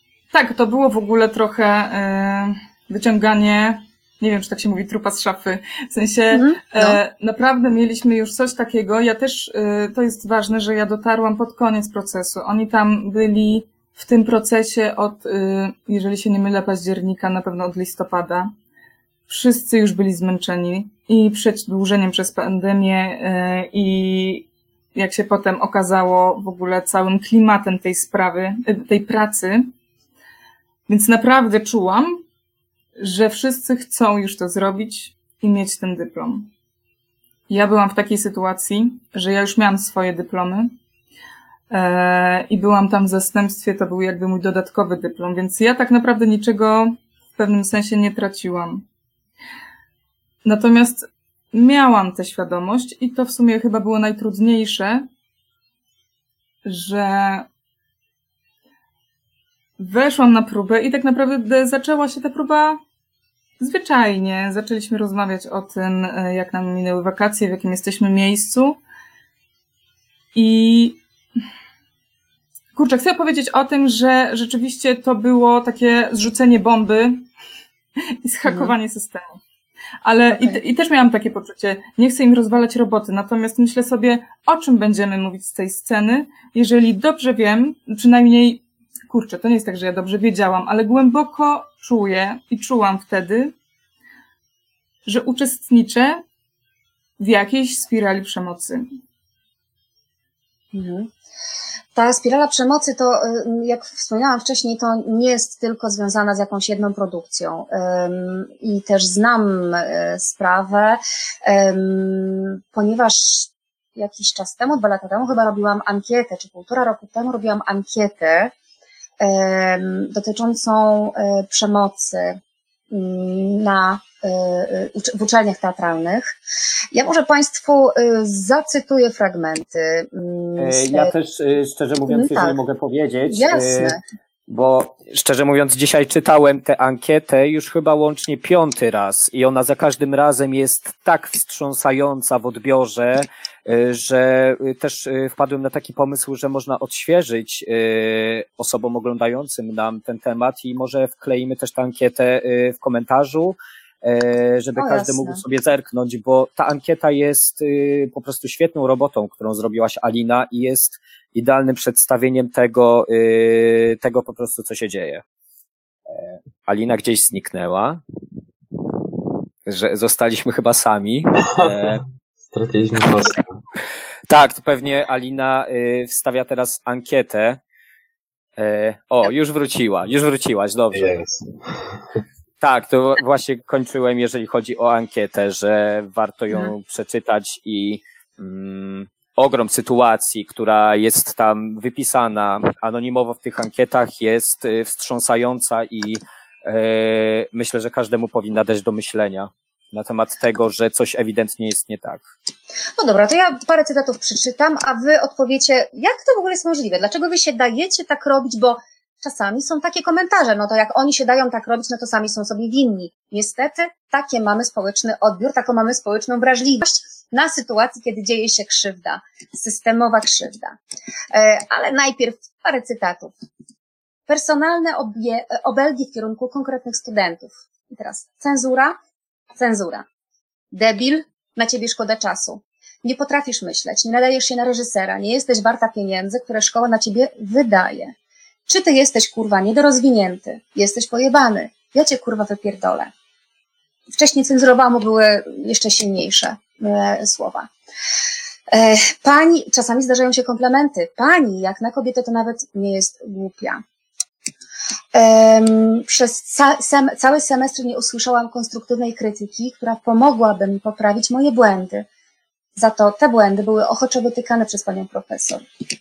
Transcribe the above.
tak, to było w ogóle trochę y, wyciąganie, nie wiem, czy tak się mówi, trupa z szafy. W sensie Mhm, no. e, naprawdę mieliśmy już coś takiego. Ja też, y, to jest ważne, że ja dotarłam pod koniec procesu. Oni tam byli w tym procesie od, y, jeżeli się nie mylę, października, na pewno od listopada. Wszyscy już byli zmęczeni i przedłużeniem przez pandemię y, i jak się potem okazało, w ogóle całym klimatem tej sprawy, y, tej pracy. Więc naprawdę czułam, że wszyscy chcą już to zrobić i mieć ten dyplom. Ja byłam w takiej sytuacji, że ja już miałam swoje dyplomy e, i byłam tam w zastępstwie, to był jakby mój dodatkowy dyplom, więc ja tak naprawdę niczego w pewnym sensie nie traciłam. Natomiast miałam tę świadomość i to w sumie chyba było najtrudniejsze, że weszłam na próbę i tak naprawdę zaczęła się ta próba zwyczajnie. Zaczęliśmy rozmawiać o tym, e, jak nam minęły wakacje, w jakim jesteśmy miejscu. I kurczę, chcę powiedzieć o tym, że rzeczywiście to było takie zrzucenie bomby i zhakowanie systemu. Ale i, Okej. i też miałam takie poczucie, nie chcę im rozwalać roboty, natomiast myślę sobie, o czym będziemy mówić z tej sceny, jeżeli dobrze wiem, przynajmniej, kurczę, to nie jest tak, że ja dobrze wiedziałam, ale głęboko czuję i czułam wtedy, że uczestniczę w jakiejś spirali przemocy. Mhm. Ta spirala przemocy to, y, jak wspomniałam wcześniej, to nie jest tylko związana z jakąś jedną produkcją. I też znam y, sprawę, ponieważ jakiś czas temu, dwa lata temu, chyba robiłam ankietę, czy półtora roku temu robiłam ankietę dotyczącą y, przemocy ym, na y, ucz- w uczelniach teatralnych. Ja może Państwu zacytuję fragmenty. E, z Ja też e, szczerze mówiąc, Mm, jeżeli tak. mogę powiedzieć, Jasne. Bo szczerze mówiąc, dzisiaj czytałem tę ankietę już chyba łącznie piąty raz. I ona za każdym razem jest tak wstrząsająca w odbiorze, e, że e, też e, wpadłem na taki pomysł, że można odświeżyć osobom oglądającym nam ten temat i może wkleimy też tę ankietę w komentarzu, żeby O, każdy jasne. mógł sobie zerknąć, bo ta ankieta jest y, po prostu świetną robotą, którą zrobiłaś Alina i jest idealnym przedstawieniem tego, y, tego po prostu, co się dzieje. E, Alina gdzieś zniknęła, że zostaliśmy chyba sami. E, Straciliśmy postęp. tak, to pewnie Alina y, wstawia teraz ankietę. E, o, już wróciła, już wróciłaś, dobrze. Jest. Tak, to właśnie kończyłem, jeżeli chodzi o ankietę, że warto ją Mhm. przeczytać i mm, ogrom sytuacji, która jest tam wypisana anonimowo w tych ankietach jest y, wstrząsająca i e, myślę, że każdemu powinna dać do myślenia na temat tego, że coś ewidentnie jest nie tak. No dobra, to ja parę cytatów przeczytam, a wy odpowiecie, jak to w ogóle jest możliwe? Dlaczego wy się dajecie tak robić? Bo czasami są takie komentarze, no to jak oni się dają tak robić, no to sami są sobie winni. Niestety, takie mamy społeczny odbiór, taką mamy społeczną wrażliwość na sytuacji, kiedy dzieje się krzywda, systemowa krzywda. E, Ale najpierw parę cytatów. Personalne obie, obelgi w kierunku konkretnych studentów. I teraz cenzura, cenzura. Debil, na ciebie szkoda czasu. nie potrafisz myśleć, nie nadajesz się na reżysera, nie jesteś warta pieniędzy, które szkoła na ciebie wydaje. Czy ty jesteś kurwa niedorozwinięty, jesteś pojebany, ja cię kurwa wypierdolę. Wcześniej cenzurowamu były jeszcze silniejsze e, słowa. E, pani, czasami zdarzają się komplementy. Pani, jak na kobietę, to nawet nie jest głupia. Przez ca sem cały semestr nie usłyszałam konstruktywnej krytyki, która pomogłaby mi poprawić moje błędy. Za to te błędy były ochoczo wytykane przez panią profesor.